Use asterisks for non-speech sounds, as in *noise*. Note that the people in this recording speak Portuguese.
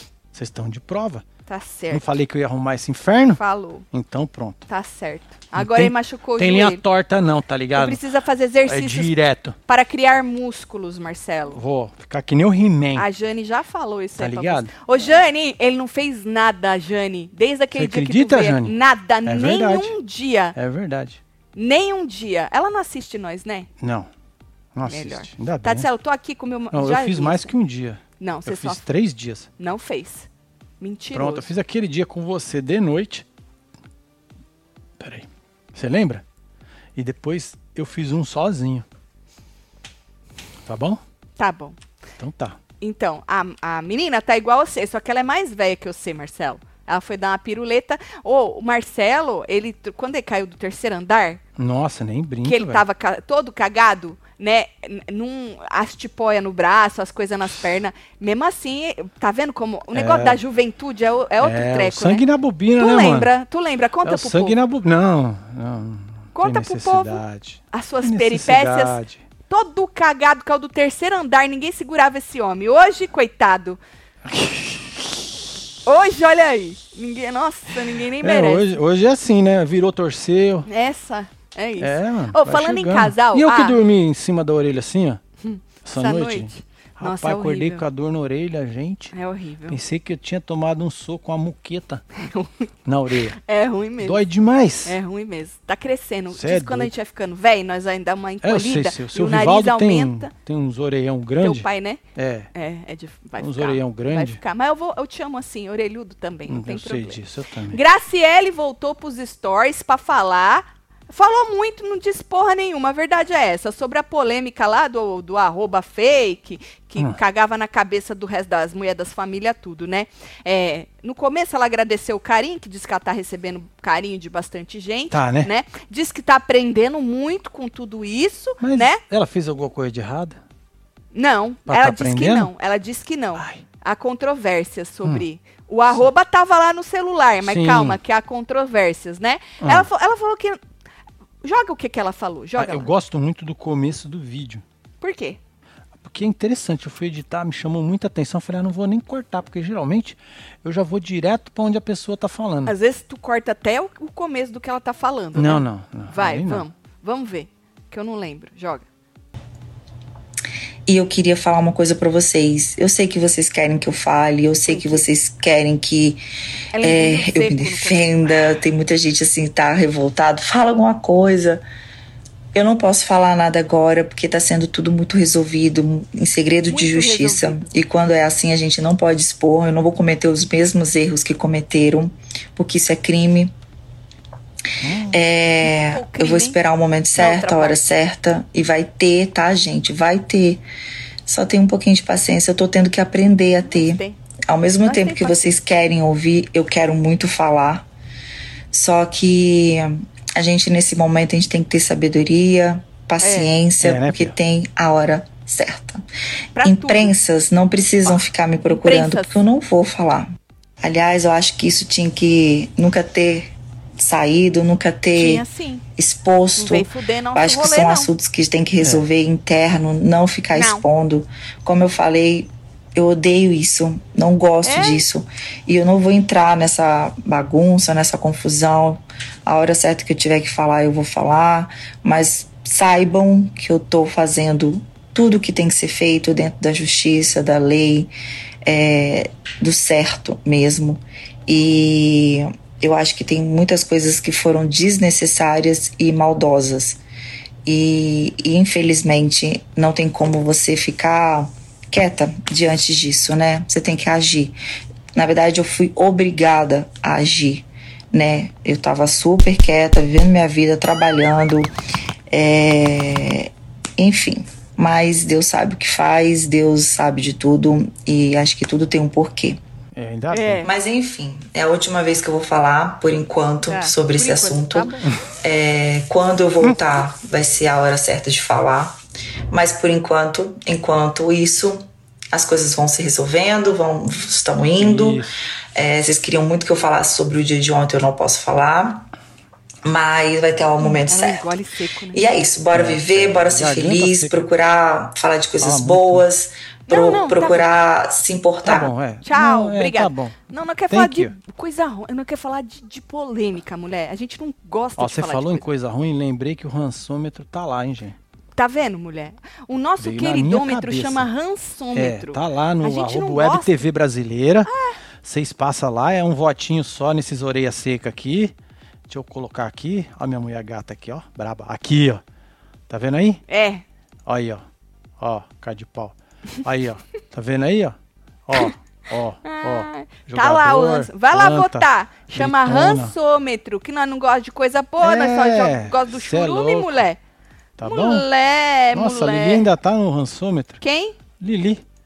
Vocês estão de prova. novo. Tá Não certo. falei que eu ia arrumar esse inferno? Falou. Então pronto. Tá certo. Não Agora tem- ele machucou Tem o linha joelho. torta não, tá Tu ligado? precisa fazer É exercícios direto. para criar músculos, Marcelo. Vou ficar que nem o He-Man. A Jane já falou isso Tá aí pra ligado? você. Ô, Jane, ele não fez nada, Jane. Desde aquele Você dia acredita, que tu veio. Jane? Nada, É nenhum verdade. dia. É verdade. Nenhum dia. Ela não assiste nós, né? Não. Não Melhor. assiste. Ainda bem. Tatiana, eu tô aqui com o meu... Não, eu já fiz vi mais isso. que um dia. Não, você Eu só fiz três dias. não fez. Mentiroso. Pronto, eu fiz aquele dia com você de noite. Peraí. Você lembra? E depois eu fiz um sozinho. Tá bom? Tá bom. Então tá. Então, a, a menina tá igual a você, só que ela é mais velha que você, Marcelo. Ela foi dar uma piruleta. Ô, o Marcelo, ele, quando ele caiu do terceiro andar, Nossa, nem brinca. que ele velho. tava ca- todo cagado, né? n- Num, as tipóia no braço, as coisas nas pernas. Mesmo assim, eh, tá vendo como o negócio da juventude é, o- é outro é, treco, o sangue né? na bobina, tu né, lembra? mano? Tu lembra? Conta é o pro sangue povo. na bobina. Não, não. não Conta tem pro povo necessidade. As suas Tem peripécias. necessidade. Todo cagado, caiu do terceiro andar, ninguém segurava esse homem. Hoje, coitado. Hoje, olha aí. Ninguém, nossa, ninguém nem É, merece. hoje, hoje é assim, né? Virou torceu. Essa, é isso. É, mano. Ô, vai falando em chegando. casal, E eu que ah, dormi em cima da orelha assim, *laughs* ó. Essa, essa noite. noite. Rapaz, Nossa, é acordei horrível. com a dor na orelha, gente. É horrível. Pensei que eu tinha tomado um soco, uma *laughs* muqueta na orelha. É ruim *laughs* mesmo. Dói demais. É ruim mesmo. Tá crescendo. Cê Diz é que quando a doido. gente vai ficando velho, nós ainda dá uma É, eu sei, encolhida. seu, e seu o nariz Rivaldo tem, um aumenta. tem uns orelhão Teu grande. pai, né? É, É, é de, vai uns ficar. orelhão Vai grande. Hum, ficar. Mas eu, vou, eu te amo assim, orelhudo também. Não eu tem sei problema. disso, eu também. Graciele voltou pros stories pra falar. Falou muito, não diz porra nenhuma. A verdade é essa. Sobre a polêmica lá do, do arroba fake, que Ah. cagava na cabeça do resto das mulheres das famílias, tudo, né? É, no começo ela agradeceu o carinho, que diz que ela tá recebendo carinho de bastante gente. Tá, né? Diz que tá aprendendo muito com tudo isso, Mas né? ela fez alguma coisa de errada? Não, Pra ela tá diz que aprendendo? não. Ela diz que não. Ai. Há controvérsias sobre. O arroba tava lá no celular, mas Hum. Sim. calma, que há controvérsias, né? Ah. Ela, fa- ela falou que. Joga o que, que ela falou, Ah, joga. eu lá. gosto muito do começo do vídeo. Por quê? Porque é interessante, eu fui editar, me chamou muita atenção. Eu falei, ah, não vou nem cortar, porque geralmente eu já vou direto pra onde a pessoa tá falando. Às vezes tu corta até o, o começo do que ela tá falando. Não, né? não, não. Vai, aí não. vamos. Vamos ver. Que eu não lembro. Joga. E eu queria falar uma coisa pra vocês. Eu sei que vocês querem que eu fale, eu sei que vocês querem que Ela é, engoliu eu me seco no defenda. Tem muita gente assim, tá revoltado. Fala alguma coisa. Eu não posso falar nada agora porque tá sendo tudo muito resolvido, em segredo de Muito justiça. resolvido. E quando é assim, a gente não pode expor. Eu não vou cometer os mesmos erros que cometeram, porque isso é crime. É, Ou crime, eu vou hein? esperar o momento certo, outra a hora parte. certa. E vai ter, tá, gente? Vai ter. Só tem um pouquinho de paciência. Eu tô tendo que aprender a ter. Tem. Ao mesmo Nós tempo tem que paciência. vocês querem ouvir, eu quero muito falar. Só que a gente, nesse momento, a gente tem que ter sabedoria, paciência, É, né, porque Pia? tem a hora certa. Pra Imprensas não precisam ficar me procurando, Imprensas. porque eu não vou falar. Aliás, eu acho que isso tinha que nunca ter saído, nunca ter Tinha sim. Não exposto. vem fuder não Acho com que rolê, são não. assuntos que tem que resolver interno, não ficar Não. expondo. Como eu falei, eu odeio isso, não gosto É? disso. E eu não vou entrar nessa bagunça, nessa confusão. A hora certa que eu tiver que falar, eu vou falar. Mas saibam que eu tô fazendo tudo que tem que ser feito dentro da justiça, da lei, é, do certo mesmo. E eu acho que tem muitas coisas que foram desnecessárias e maldosas. E, e, infelizmente não tem como você ficar quieta diante disso, né? Você tem que agir. Na verdade, eu fui obrigada a agir, né? Eu tava super quieta, vivendo minha vida, trabalhando, é, enfim. Mas Deus sabe o que faz, Deus sabe de tudo e acho que tudo tem um porquê. É, ainda É. bem. Mas enfim, é a última vez que eu vou falar, por enquanto, Tá, sobre por esse enquanto, assunto. tá *laughs* bom. É, quando eu voltar, vai ser a hora certa de falar. Mas por enquanto, enquanto isso, as coisas vão se resolvendo, vão, estão indo. Isso. É, vocês queriam muito que eu falasse sobre o dia de ontem, eu não posso falar. Mas vai ter o momento Ela certo. engole seco, né? E é isso, bora viver, bora ser Garganta feliz, seca. procurar falar de coisas tá Fala muito. boas, pro- Não, não, tá procurar se Tá importar. bom, é. Tchau, Não, é, obrigada. Tá bom. Não, não quer Thank falar de you. coisa ruim. Eu não quero falar de, de polêmica, mulher. A gente não gosta Ó, de você falar de falou em coisa- coisa ruim, lembrei que o rançômetro tá lá, hein, gente? Tá vendo, mulher? O nosso Veio na minha queridômetro cabeça. chama É, rançômetro. tá lá no A gente arroba não Web gosta. TV Brasileira. Vocês passam lá, é um votinho só nesses orelha seca aqui. Deixa eu colocar aqui. Ó, minha mulher gata aqui, ó. Braba. Aqui, ó. Tá vendo aí? É. Ó Aí, ó. Ó, cara de pau. Aí, ó. Tá vendo aí, ó? Ó, ó, ó. Ah, tá lá o ranço. Vai lá planta, votar. Chama azeitona. rançômetro, que nós não gostamos de coisa boa, nós só É, jo- gosta do cê é churume, louco. mulher. Tá bom? mulher, Nossa, a mulher. Lili ainda tá no rançômetro. Quem? Lili,